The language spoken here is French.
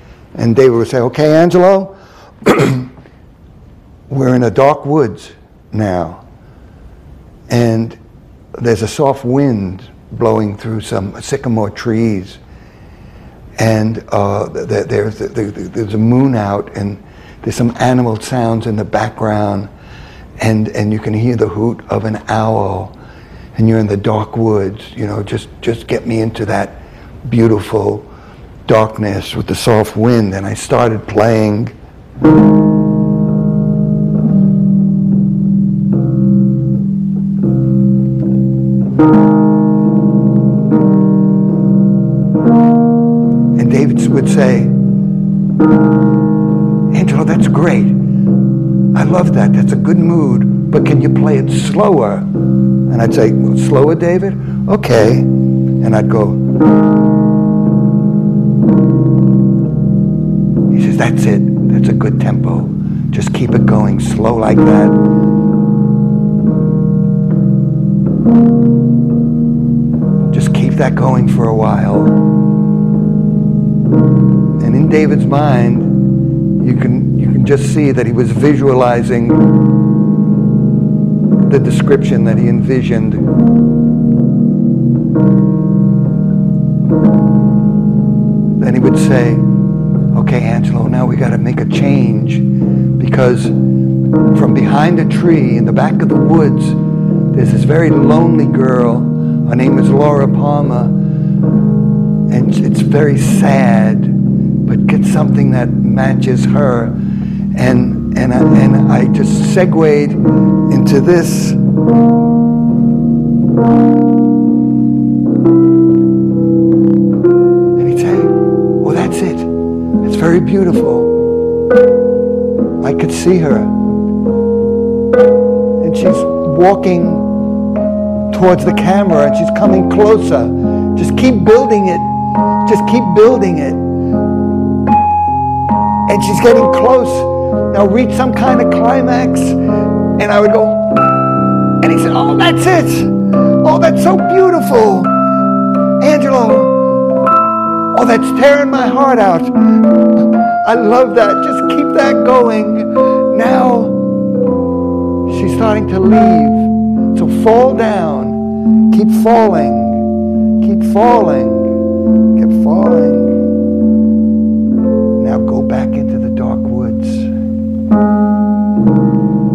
And David would say, Okay, Angelo, we're in a dark woods now, and there's a soft wind blowing through some sycamore trees, and uh, th- th- there's, th- th- th- there's a moon out, and there's some animal sounds in the background, and, and you can hear the hoot of an owl, and you're in the dark woods. You know, just just get me into that beautiful darkness with the soft wind, and I started playing. And David would say, Angelo, that's great. I love that. That's a good mood. But can you play it slower? And I'd say, "Well, Slower, David? Okay. And I'd go, He says, That's it. That's a good tempo. Just keep it going slow like that. Just keep that going for a while. And in David's mind, you can you can just see that he was visualizing the description that he envisioned. Then he would say, "Okay, Angelo, now we got to make a change because from behind a tree in the back of the woods, there's this very lonely girl. Her name is Laura Palmer." and it's very sad, but get something that matches her. And and I, and I just segued into this. And he'd say, "Well, that's it. It's very beautiful. I could see her, and she's walking." towards the camera and she's coming closer. Just keep building it. Just keep building it. And she's getting close. Now reach some kind of climax. And I would go, and he said, Oh, that's it. Oh, that's so beautiful. Angelo. Oh, that's tearing my heart out. I love that. Just keep that going. Now she's starting to leave. So fall down. Keep falling. Keep falling. Keep falling. Now go back into the dark woods.